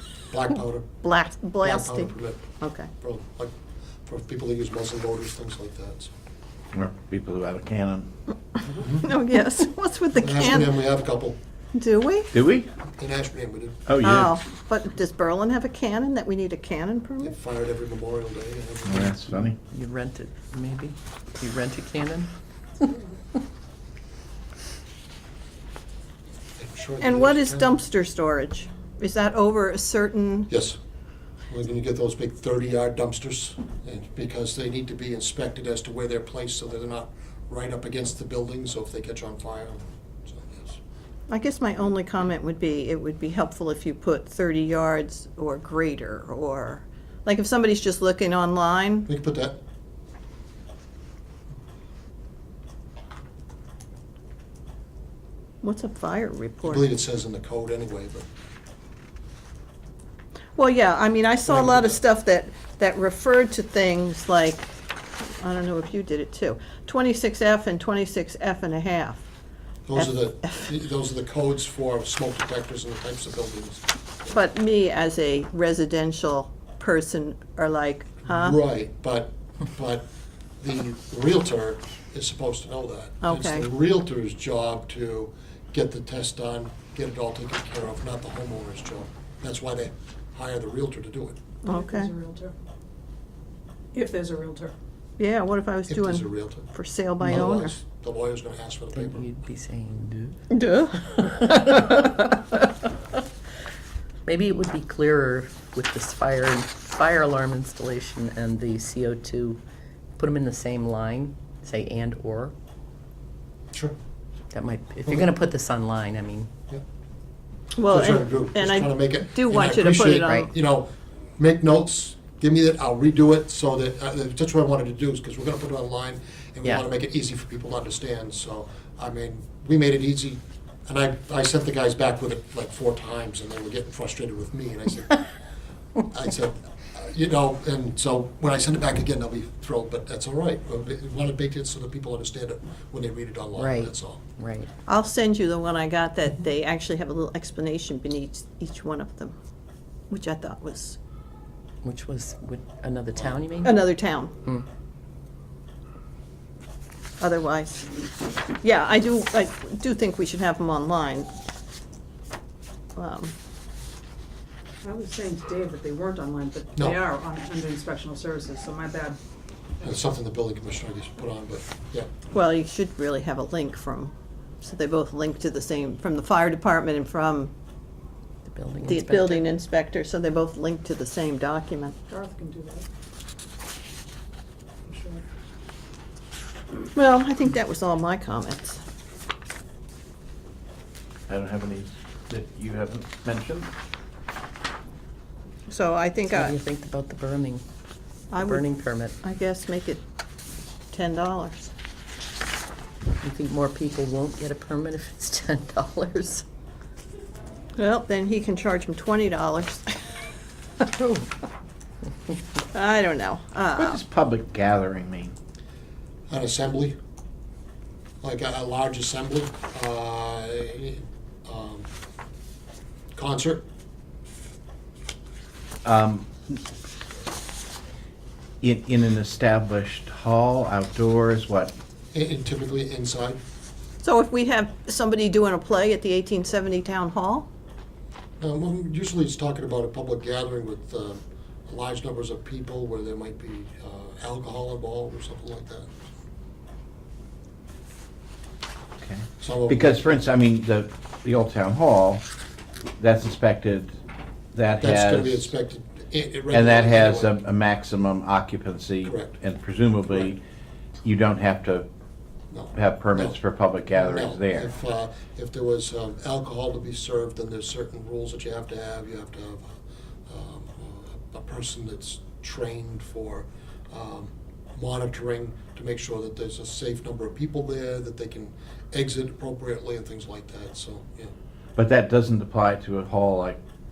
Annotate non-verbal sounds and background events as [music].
black powder. blast, black powder blasting? permit Okay. [laughs] For, like, for people that use muscle motors, things like that, so. Or people who have a cannon. No, Oh, yes, what's with the In Ashburnham, can, we have a couple. do we? Do we? In Ashburnham, we did. Oh, yeah. Oh, but does Berlin have a cannon, that we need a cannon They permit? fired every Memorial Day. and Well, everything. That's funny. You rent it, maybe? You rent a cannon? I'm sure they And what did. is dumpster storage? Is that over a certain, Yes. We're gonna get those big thirty-yard dumpsters, and because they need to be inspected as to where they're placed, so that they're not right up against the building, so if they catch on fire, so, yes. I guess my only comment would be, it would be helpful if you put thirty yards or greater, or, like if somebody's just looking online, We can put that, what's a fire I report? believe it says in the code anyway, but. Well, yeah, I mean, I saw a Right. lot of stuff that, that referred to things like, I don't know if you did it too, twenty-six F and twenty-six F and a half. Those are F- the, those are the codes for smoke detectors and the types of buildings. But me, as a residential person, are like, huh? Right, but, but the Realtor is supposed to know that. Okay. It's the Realtor's job to get the test done, get it all taken care of, not the homeowner's job. That's why they hire the Realtor to do it, If there's Okay, a Realtor. If there's a Realtor. yeah, what if I was if there's a doing Realtor. for sale by owner? Otherwise, the lawyer's gonna ask for the Then paper. you'd be saying, Duh. duh. [laughs] Maybe it would be clearer with this fire, fire alarm installation and the CO2, put them in the same line, say and/or. Sure, That might, if you're gonna put this online, I mean, yeah. Well, That's what I'm and- trying to do, and just trying to make I it- do and I want you to put appreciate, it on, Right. You know, make notes, give me that, I'll redo it, so that, uh, that's what I wanted to do, is because we're gonna put it online, and we Yeah. wanna make it easy for people to understand, so, I mean, we made it easy, and I, I sent the guys back with it like four times, and they were getting frustrated with me, and [laughs] I said, I said, uh, you know, and so when I send it back again, they'll be thrilled, but that's all right, we wanna make it so that people understand it when they read it online, Right. that's all. right. I'll send you the one I got that they actually have a little explanation beneath each one of them, which I thought was Which was, with another town, you mean? Hmm. another town. Otherwise, yeah, I do, I do think we should have them online. Um, I was saying to Dave that they weren't online, but they No. are on, under inspectional services, so my bad. And it's something the building commissioner used to put on, but, yeah. Well, you should really have a link from, so they both link to the same, from the fire department and from The building the inspector. building inspector, so they both link to the same document. Garth can do that. I'm sure. Well, I think that was all my comments. I don't have any that you haven't mentioned. So I think What do I, you think about the burning, I the would, burning permit? I guess make it ten dollars. You think more people won't get a permit if it's [laughs] ten dollars? Well, then he can charge him twenty dollars. [laughs] I don't know. What Uh, does public gathering mean? an assembly, like a, a large assembly, uh, um, concert. Um, In, in an established hall, outdoors, what? i- i- typically inside. So if we have somebody doing a play at the eighteen seventy town hall, Um, well, usually it's talking about a public gathering with uh, large numbers of people where there might be uh, alcohol involved or something like that. Okay. Some of Because, for instance, I mean, the, the old town hall, that's inspected, that has. that's going to be inspected. i- i- And that has a, regularly a maximum occupancy. Correct. And presumably, you don't have to anyway. No. have permits No. for public gatherings No, there. If, uh, if there was um, alcohol to be served, then there's certain rules that you have to have. You have to have um, a person that's trained for um, monitoring to make sure that there's a safe number of people there, that they can exit appropriately and things like that, so, yeah. But that doesn't apply to a hall like,